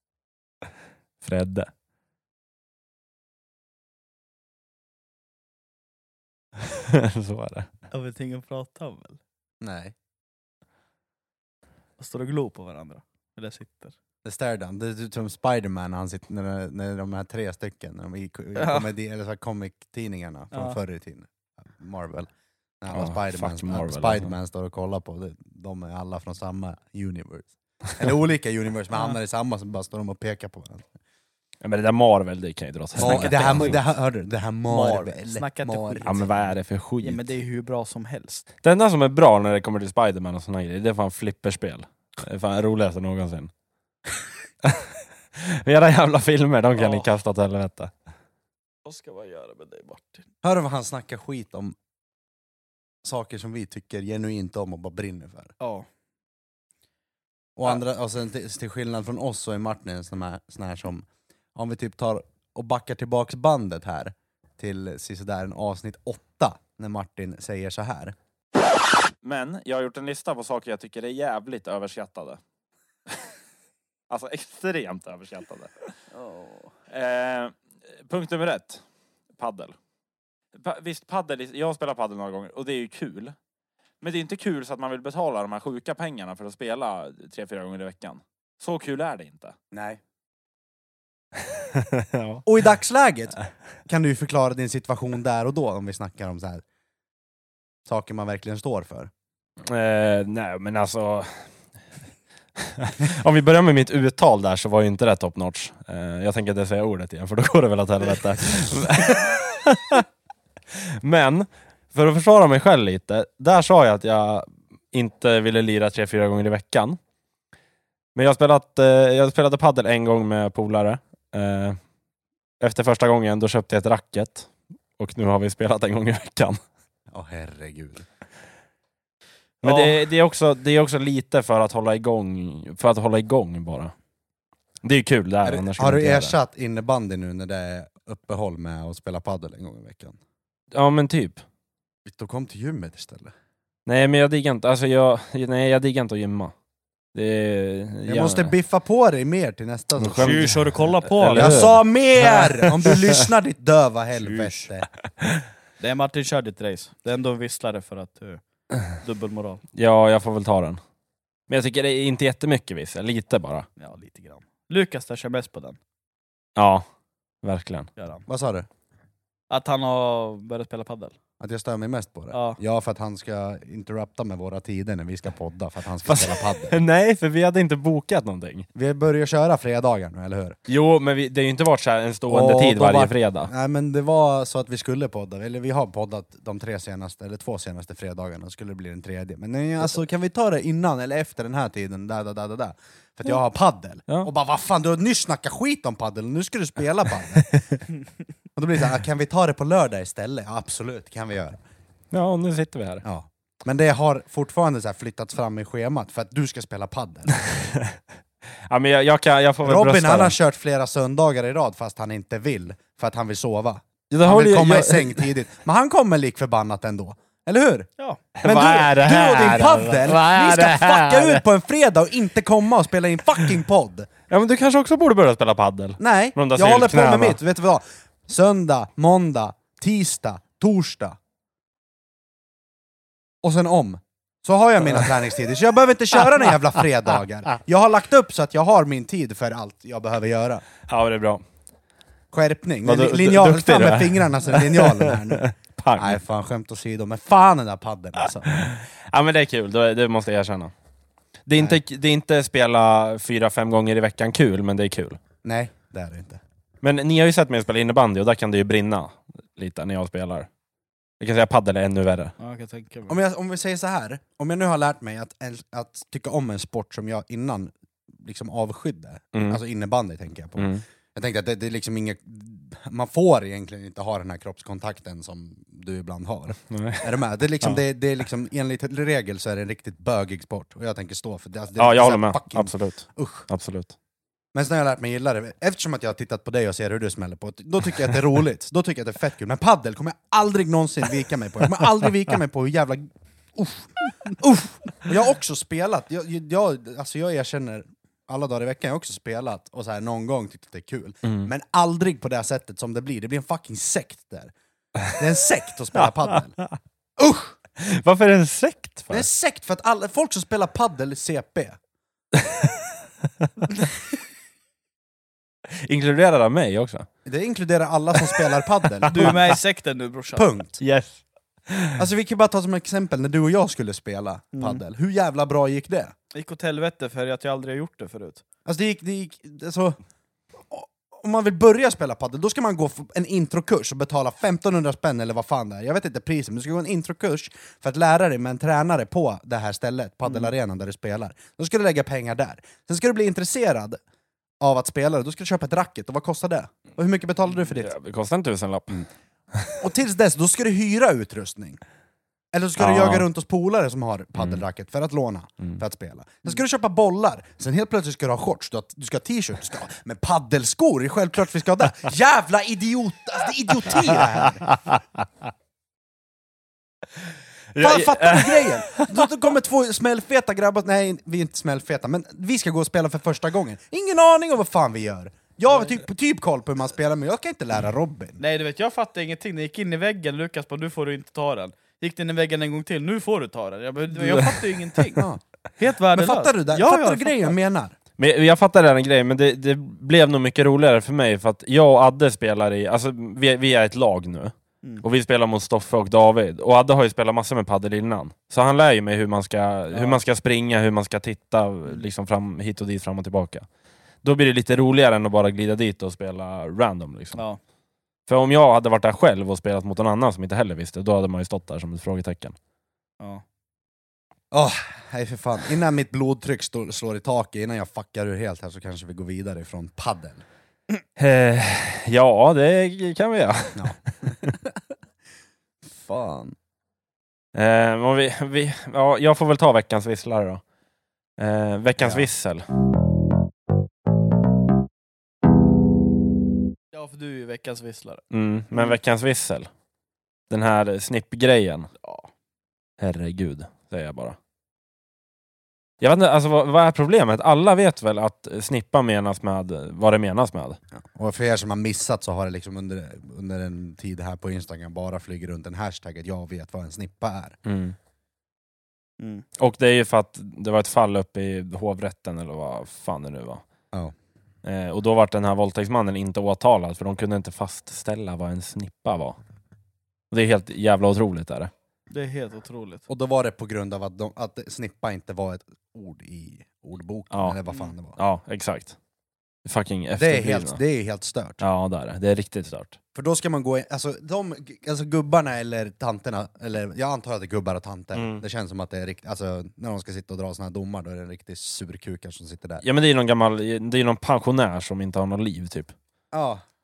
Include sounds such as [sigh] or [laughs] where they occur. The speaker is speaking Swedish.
Fredde. [laughs] Så är det. Jag vet ingen prata om väl? Nej. Jag står och glor på varandra. Eller sitter. Det stör den. Det är typ som Spiderman när han sitter, när, när de här tre stycken, när de i, i Ja. komedi, eller så här comic-tidningarna från Ja. förr i tiden. Marvel. När Ja, alla Spiderman, fuck alltså. Marvel, Spiderman står och kollar på, det, de är alla från samma universe. Eller olika universe, men Ja. hamnar i samma, så bara står de och pekar på varandå. Ja, men det där Marvel, det kan ju dra åt Ja, helvete. det, här, det här, hörde du? Det här Marvel. Marvel. Snacka inte Marvel. skit. Ja men vad är det för skit? Ja, men det är ju hur bra som helst. Det enda som är bra när det kommer till Spiderman och såna grejer, det är fan flipperspel. Det är fan roligast någonsin. [laughs] Era jävla filmer, de kan ni Ja. kasta åt helvete. Vad ska man göra med dig Martin? Hör du vad han snackar skit om saker som vi tycker genuint om och bara brinner för. Ja. Och, andra, och sen till, till skillnad från oss så är Martin en sån här, sån här som, om vi typ tar och backar tillbaks bandet här till sisådär en avsnitt åtta, när Martin säger så här. Men jag har gjort en lista på saker jag tycker är jävligt överskattade. [laughs] alltså extremt överskattade. Eh, punkt nummer ett. Paddel. Pa- visst, paddel, är- jag spelar paddel några gånger och det är ju kul. Men det är inte kul så att man vill betala de här sjuka pengarna för att spela tre, fyra gånger i veckan. Så kul är det inte. Nej. ja. Och i [laughs] dagsläget kan du ju förklara din situation där och då om vi snackar om så här saker man verkligen står för. Eh, nej, men alltså... Om vi börjar med mitt uttal där så var ju inte det top notch. Eh, jag tänker inte säga ordet igen för då går det väl åt helvete. men, för att försvara mig själv lite. Där sa jag att jag inte ville lira tre, fyra gånger i veckan. Men jag, spelat, eh, jag spelade paddel en gång med polare. Eh, efter första gången då köpte jag ett racket. Och nu har vi spelat en gång i veckan. Åh herregud. Men Ja. det, det, är också, det är också lite för att hålla igång, för att hålla igång bara. Det är ju kul där, annars Har skulle du jag inte göra ersatt innebandy nu när det är uppehåll med att spela padel en gång i veckan? det. Ja men typ. Då kom till gymmet istället. Nej men jag diggar inte, alltså jag, nej jag diggar inte att gymma. Det är, Jag måste biffa på dig mer till nästa Men säsong. skämt- Tjus, har du kollat på? Eller- Eller? Jag sa mer! [laughs] Om du lyssnar ditt döva helvete. Det är Martin, kör ditt race. Det är ändå en visslare för att du... Dubbelmoral. Ja, jag får väl ta den. Men jag tycker det är inte jättemycket visst, lite bara. Ja, lite grann. Lukas där kör bäst på den, Ja, [laughs] verkligen. gör han. Vad sa du? Att han har börjat spela padel. Att jag stör mig mest på det? Ja. för att han ska interrupta med våra tider när vi ska podda, för att han ska Fast- spela padel. nej, för vi hade inte bokat någonting. Vi börjar köra fredagar nu, eller hur? Jo, men vi, det har ju inte varit så här en stående Åh, tid då varje var- fredag. Nej men det var så att vi skulle podda, eller vi har poddat de tre senaste, eller två senaste fredagarna, skulle det bli den tredje. Men nej, alltså kan vi ta det innan eller efter den här tiden? Där, där, där, där, där. För att jag har paddel. Ja. Och bara vad fan, du har nyss snackat skit om paddel, nu ska du [laughs] spela paddel. och då blir det så här, "Ah, kan vi ta det på lördag istället? Ja, absolut, kan vi göra. Ja, och nu sitter vi här. Ja. Men det har fortfarande så här flyttats fram i schemat för att du ska spela paddel. Ja, men jag, jag, kan, jag får väl Robin brösta han den. har kört flera söndagar i rad fast han inte vill, för att han vill sova. Ja, det Han håller vill jag- komma i jag- säng tidigt, men han kommer lik förbannat ändå. Eller hur? Ja. Men Vad du, är det du och här? din paddel, Vad är ni det ska här? fucka ut på en fredag och inte komma och spela in fucking podd! Ja men du kanske också borde börja spela paddel. Nej, Med de där jag håller på med sylknäna. mitt. Vet du vad? Söndag, måndag, tisdag, torsdag. Och sen om. Så har jag mina träningstider, så jag behöver inte köra några jävla fredagar. Jag har lagt upp så att jag har min tid för allt jag behöver göra. Ja det är bra. Skärpning. Vad du- Lin- du- Linjal, duktig fram du med är. fingrarna så är linjalen här nu. Pang. Nej fan, skämt åsido, men fan den där padden alltså. Ja men det är kul, det, det måste jag erkänna. Det är, inte, det är inte spela fyra, fem gånger i veckan kul, men det är kul. Nej, det är det inte. Men ni har ju sett mig spela innebandy och där kan det ju brinna lite när jag spelar. Jag kan säga paddel är ännu värre. ja, jag kan tänka mig. Om, jag, om vi säger så här, om jag nu har lärt mig att, äl- att tycka om en sport som jag innan liksom avskydde. Mm. Alltså innebandy tänker jag på. Mm. Jag tänkte att det, det är liksom inget, man får egentligen inte ha den här kroppskontakten som du ibland har. Nej. Är du med? Det är liksom, Ja. det, det är liksom, enligt regel så är det en riktigt bögig sport, och jag tänker stå för det. Alltså, det är Ja, lite jag så håller här med. fucking- Absolut. Usch. Absolut. Men sen har jag lärt mig gilla det, eftersom att jag har tittat på dig och ser hur du smäller på, då tycker jag att det är roligt, då tycker jag att det är fett kul. Men paddel kommer jag aldrig någonsin vika mig på, jag kommer aldrig vika mig på hur jävla... Usch! Usch! Och Jag har också spelat, jag, jag, alltså jag erkänner, alla dagar i veckan, jag har också spelat och så här någon gång tyckt att det är kul. Mm. Men aldrig på det här sättet som det blir, det blir en fucking sekt där. Det är en sekt att spela paddel. Usch! Varför är det en sekt? För? Det är en sekt för att alla, folk som spelar paddel är CP. Inkluderar han mig också? Det inkluderar alla som spelar paddel. Du är med i sekten nu brorsan. Punkt. Yes. Alltså vi kan bara ta som exempel när du och jag skulle spela paddel. hur jävla bra gick det? Det gick åt helvete för att jag aldrig har gjort det förut. Alltså det gick, det gick alltså, o- om man vill börja spela paddel då ska man gå f- en introkurs och betala 1500 spänn eller vad fan det är, jag vet inte priset, men du ska gå en introkurs för att lära dig med en tränare på det här stället, paddelarenan där du spelar. Då ska du lägga pengar där. Sen ska du bli intresserad av att spela det, då ska du köpa ett racket, och vad kostar det? Och hur mycket betalar du för ditt? Det kostar en tusenlapp. Och tills dess, då ska du hyra utrustning. Eller så ska du Ja. jaga runt hos polare som har paddelracket för att låna, för att spela. Sen ska du köpa bollar, sen helt plötsligt ska du ha shorts, du, har, du ska ha t-shirt, du ska ha, men paddelskor, det är självklart vi ska ha det. Jävla idiot, alltså, det är idioti det här! Fan, fattar du grejen? Då, då kommer två smällfeta grabbar, nej vi är inte smällfeta, men vi ska gå och spela för första gången. Ingen aning om vad fan vi gör. Jag har typ, typ koll på hur man spelar, men jag kan inte lära Robin. Nej du vet, jag fattade ingenting. Den gick in i väggen, Lukas bara nu får du inte ta den. Gick den in i väggen en gång till, nu får du ta den. Jag, bara, jag fattade ju ingenting. [laughs] Ja. Helt värdelös. Men fattar du, det? Ja, fattar ja, du grejen jag menar? Men jag fattar den grejen, men det, det blev nog mycket roligare för mig för att jag och Adde spelar i, alltså vi, vi är ett lag nu. Och vi spelar mot Stoffe och David. Och Adde har ju spelat massor med padel innan. Så han lär ju mig hur man ska, hur man ska springa, hur man ska titta liksom fram, hit och dit, fram och tillbaka. Då blir det lite roligare än att bara glida dit och spela random. Liksom. Ja. För om jag hade varit där själv och spelat mot någon annan som inte heller visste, då hade man ju stått där som ett frågetecken. Ja. Åh, nej för fan. Innan mitt blodtryck stå- slår i taket, innan jag fuckar ur helt här så kanske vi går vidare ifrån paddel. Eh, ja, det kan vi göra. Fan. Eh, men vi, vi, ja, jag får väl ta veckans visslare då. Eh, veckans Ja. vissel. ja, för du är ju veckans visslare. Mm, men veckans vissel. Den här snippgrejen. Ja. Herregud, säger jag bara. Jag vet inte, alltså, vad, vad är problemet? Alla vet väl att snippa menas med vad det menas med? Och för er som har missat så har det liksom under, under en tid här på Instagram bara flugit runt en hashtag att jag vet vad en snippa är. Mm. Och det är ju för att det var ett fall uppe i hovrätten eller vad fan det nu var. Ja. Eh, och då var den här våldtäktsmannen inte åtalad för de kunde inte fastställa vad en snippa var. Och det är helt jävla otroligt är det. Det är helt otroligt. Och då var det på grund av att, de, att snippa inte var ett ord i ordboken, Ja. eller vad fan det var. Ja, exakt. Fucking Det är, efterblivna. helt, det är helt stört. Ja, det är det. Det är riktigt stört. För då ska man gå in, alltså, de, alltså gubbarna eller tanterna, eller jag antar att det är gubbar och tanter, Mm. det känns som att det är riktigt, alltså när de ska sitta och dra såna här domar då är det en riktig surkukar som sitter där. Ja. Ja men det är ju någon gammal, det är ju någon pensionär som inte har något liv typ.